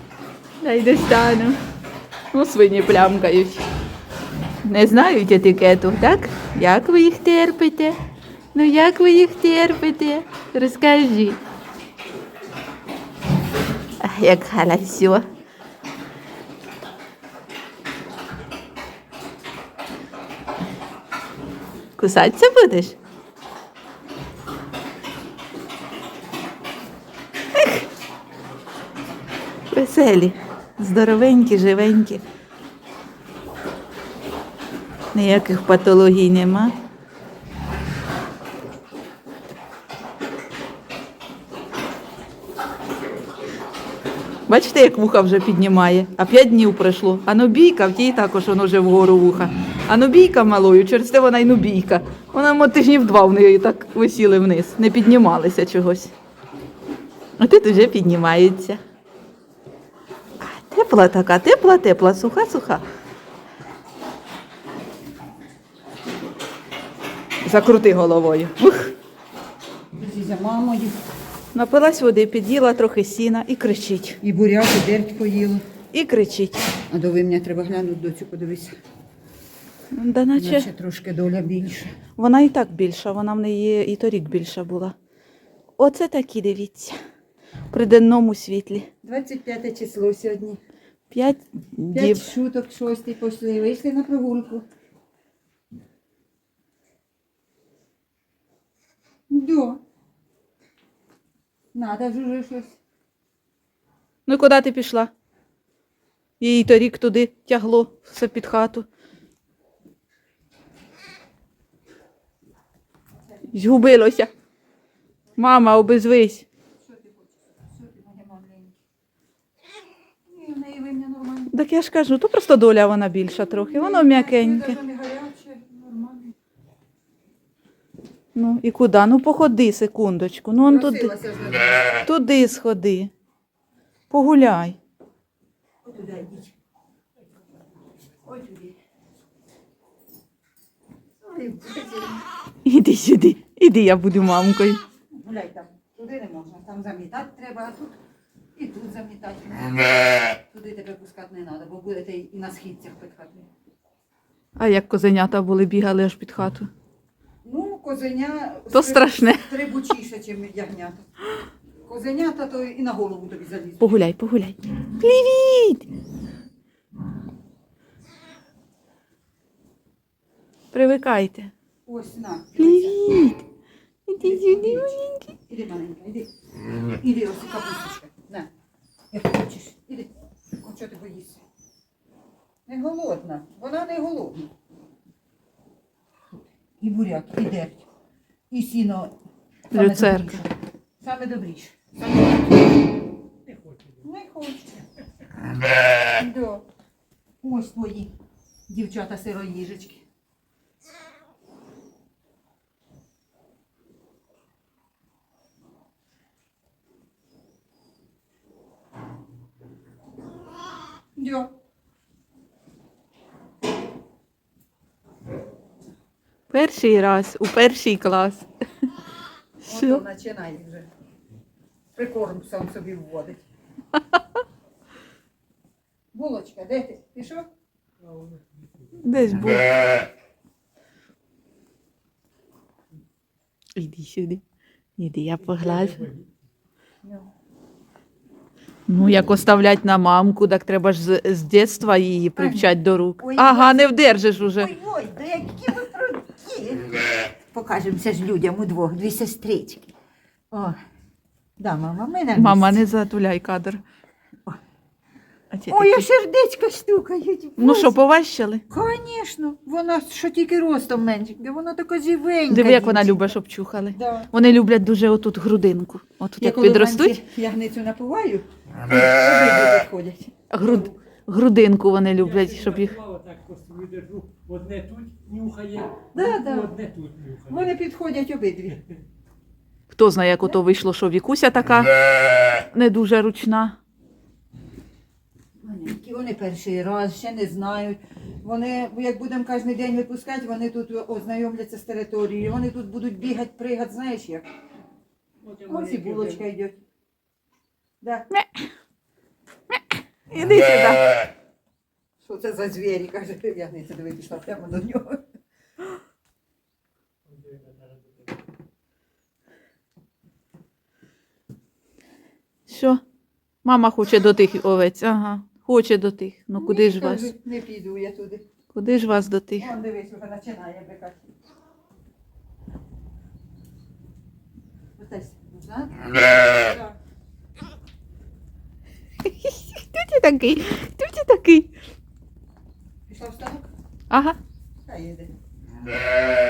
Дай достану. Ну, свині плямкають. Не знають етикету, так? Як ви їх терпите? Ну як ви їх терпите? Розкажи. Ах, Як хорошо. Кусатися будеш? Ех. Веселі, здоровенькі, живенькі. Ніяких патологій нема. Бачите, як вуха вже піднімає, а п'ять днів пройшло. А нобійка в тій також воно вже вгору вуха. А нобійка малою, через те вона й нобійка. Вона мо тижнів два в неї так висіли вниз, не піднімалися чогось. А тут вже піднімаються. А, Тепла така, тепла, тепла, суха, суха. Закрути головою. Ух. За мамою. Напилась води, під'їла трохи сіна і кричить. І буряк, і дерть поїла. І кричить. А до ви треба глянути доцю, подивися. Да наче Наче трошки доля більша. вона і так більша, вона в неї і торік більша була. Оце такі, дивіться. При денному світлі. 25 число сьогодні. П'ять діб. П'ять шуток, шостий пішли, вийшли на прогулку. До. Надо ж уже щось. Ну і куди ти пішла? Її торік туди тягло все під хату. Згубилося. Мама, обезвись. Що ти моя маленька? Ні, в неї вим'я нормально. Так я ж кажу, то просто доля вона більша трохи, воно м'якеньке. Даже не гаряче, нормально. Ну і куди? Ну походи секундочку. Ну он туди. Просилася ж на Туди сходи. Погуляй. Отуди йдіть. Ой, туди. Ой, Іди сюди. Іди, я буду мамкою. Гуляй там. Туди не можна. Там замітати треба, а тут і тут замітати. Туди тебе пускати не треба, бо будете і на східцях пихати. А як козенята були, бігали аж під хату. Козеня То стриб- страшне. стрибучіше, ніж ягнята. Козенята то і на голову тобі залізуть. Погуляй, погуляй. Привіт! Привикайте. Ось на. дивися. Привіт! Іди сюди, маленький. Іди, маленька, іди. Іди, ось капусточка. На. Як хочеш. Іди. От що ти боїшся? Не голодна. Вона не голодна. І буряк, і дерть, і сіно. Саме Люцерка. добріше. Саме добріше. Саме добріше. Не хоче. Да. Ось твої дівчата сироїжечки. Да. Перший раз у перший клас. Що? починає вже. Прикорм сам собі вводить. Булочка, де ти? Пішов? Десь був. Іди сюди. Іди, я поглажу. Ну. Ну, як оставлять на мамку, так треба ж з, з дитинства її привчать до рук. Ой, Ага, не вдержиш уже. Ой, ой, да які круті. Покажемося ж людям удвох, дві сестрички. О, да, мама, ми на Мама, не затуляй кадр. А ті Ой, а такі- сердечко стукають. Ну що, поващали? Звісно, вона що тільки ростом меншенька, вона така живенька. Диви, як вона дівчинка. любить, щоб чухали. Да. Вони люблять дуже отут грудинку. Отут Я як коли підростуть, вранці ягницю напуваю, обидві підходять. груд, грудинку вони люблять, щоб їх. Мало так просто видержу. Одне тут нюхає, Да, да. одне тут нюхає. Вони підходять обидві. Хто знає, як ото вийшло, що Вікуся така не дуже ручна. Маленькі, вони перший раз, ще не знають. Вони, як будемо кожен день випускати, вони тут ознайомляться з територією. Вони тут будуть бігати, пригати, знаєш як? Ось і булочка йде. Да. Іди сюди. Що це за звірі? Каже, я не диви, пішла прямо до нього. Що? Мама хоче до тих овець. Ага. Хоче до тих. Ну куди Ні, ж вас? Не піду я туди. Куди ж вас до тих? Вон дивись, вже починає бикати. Ось, так? Так. Хто ти такий? Хто ти такий? Ага. Та їде.